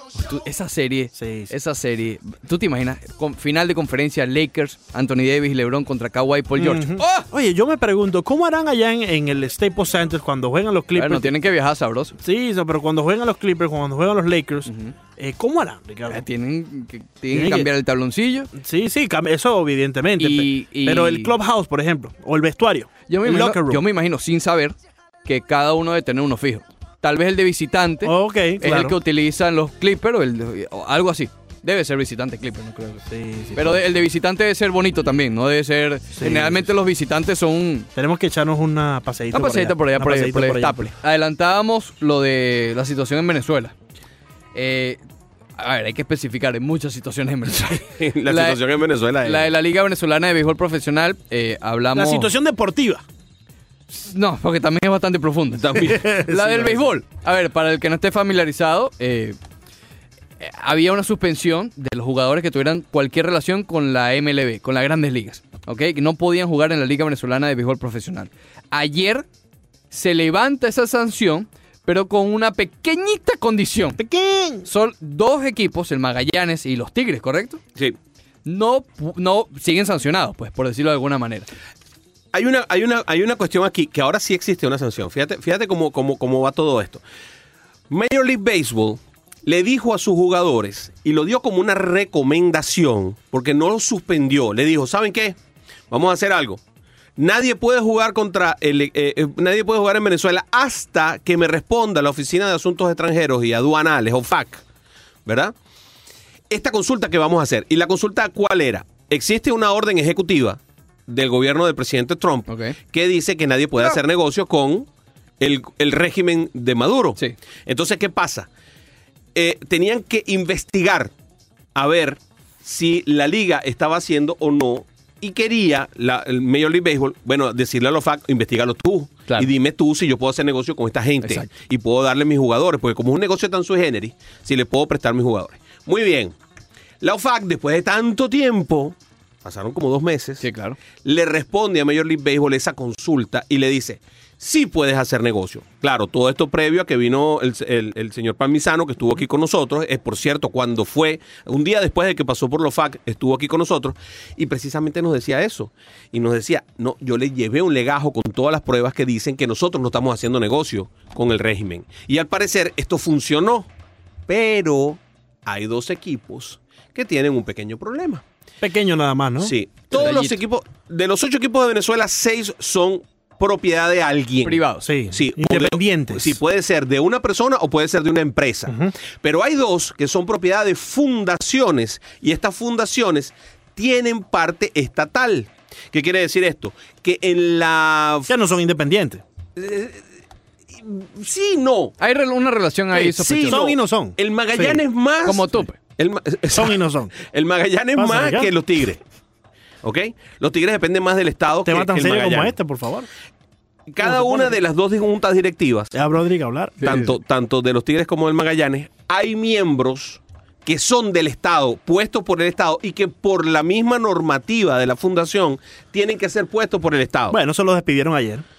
Tú- esa serie, Sí, sí. esa serie. ¿Tú te imaginas? Con, final de conferencia, Lakers, Anthony Davis, LeBron contra Kawhi y Paul George. Ujú. ¡Oh! Oye, yo me pregunto, ¿cómo harán allá en, en el Staples Center cuando juegan los Clippers? Bueno, tienen que viajar sabroso. Sí, sí, pero cuando juegan los Clippers, cuando juegan los Lakers, Ujú. eh, ¿cómo harán, Ricardo? Eh, Tienen que, tienen que Tienen que- cambiar el tabloncillo. Sí, sí, cam- eso evidentemente. Y- pe- y- Pero el clubhouse, por ejemplo, o el vestuario, Yo me, el imagino, locker room. yo me imagino, sin saber, que cada uno debe tener uno fijo. Tal vez el de visitante Ok, es Oh, claro. el que utilizan los Clippers o, el de- o algo así. Debe ser visitante Clipper, no creo. que- Sí, sí. Pero de- el de visitante debe ser bonito también, no debe ser... generalmente los visitantes son... Tenemos que echarnos una paseadita Una pasadita por allá, una por, ahí, paseadita por el por allá. estaple. Adelantábamos lo de la situación en Venezuela. Eh, a ver, hay que especificar, en muchas situaciones en Venezuela. la, La- situación en Venezuela es La de la Liga Venezolana de Béisbol Profesional, eh, hablamos... La situación deportiva. No, porque también es bastante profunda. también. La Sí, del no, béisbol. A ver, para el que no esté familiarizado, eh, eh, había una suspensión de los jugadores que tuvieran cualquier relación con la MLB, con las grandes ligas. ¿Ok? Que no podían jugar en la Liga Venezolana de Béisbol Profesional. Ayer se levanta esa sanción, pero con una pequeñita condición. Pequeño. Son dos equipos, el Magallanes y los Tigres, ¿correcto? Sí. No, pu- no siguen sancionados, pues, por decirlo de alguna manera. Hay una, hay, una, hay una cuestión aquí que ahora sí existe una sanción. Fíjate, fíjate cómo, cómo, cómo va todo esto. Major League Baseball le dijo a sus jugadores y lo dio como una recomendación, porque no lo suspendió. Le dijo, ¿saben qué? Vamos a hacer algo. Nadie puede jugar contra el, eh, eh, nadie puede jugar en Venezuela hasta que me responda la Oficina de Asuntos Extranjeros y Aduanales o FAC, ¿verdad? esta consulta que vamos a hacer. ¿Y la consulta cuál era? Existe una orden ejecutiva del gobierno del presidente Trump Ok. que dice que nadie puede hacer negocios con el, el régimen de Maduro. Sí. Entonces, ¿qué pasa? Eh, tenían que investigar a ver si la liga estaba haciendo o no y quería la, el Major League Baseball, bueno, decirle a los FAC, investigalo tú Claro. y dime tú si yo puedo hacer negocio con esta gente Exacto. y puedo darle mis jugadores, porque como es un negocio tan sui generis, si le puedo prestar mis jugadores. Muy bien. La OFAC, después de tanto tiempo, pasaron como dos meses, Sí, claro. le responde a Major League Baseball esa consulta y le dice, sí puedes hacer negocio. Claro, todo esto previo a que vino el, el- el señor Palmisano, que estuvo aquí con nosotros, es por cierto, cuando fue, un día después de que pasó por los FAC, estuvo aquí con nosotros y precisamente nos decía eso. Y nos decía, no, yo le llevé un legajo con todas las pruebas que dicen que nosotros no estamos haciendo negocio con el régimen. Y al parecer esto funcionó, pero hay dos equipos que tienen un pequeño problema. Pequeño nada más, ¿no? Sí. Todos los Detallito. equipos, de los ocho equipos de Venezuela, seis son propiedad de alguien. Privados. Sí. Sí, o de- Independientes. Sí, puede ser de una persona o puede ser de una empresa. Pero hay dos que son propiedad de fundaciones y estas fundaciones tienen parte estatal. ¿Qué quiere decir esto? Que en la... Ya no son independientes. Sí, no. Hay rel- una relación ahí Sí, sospechosa. Son y no son. El Magallanes Sí. más... Como tú, pues. El ma- Son y no son. El Magallanes Pasa más allá. que los Tigres. ¿Ok? Los Tigres dependen más del Estado Te que, va tan que el serio como Magallanes. este, por favor. Cada ¿Cómo se una pone? de las dos juntas directivas, Deja a Broderick hablar. Sí. tanto, tanto de los Tigres como del Magallanes, hay miembros que son del Estado, puestos por el Estado y que por la misma normativa de la fundación tienen que ser puestos por el Estado. Bueno, se los despidieron ayer.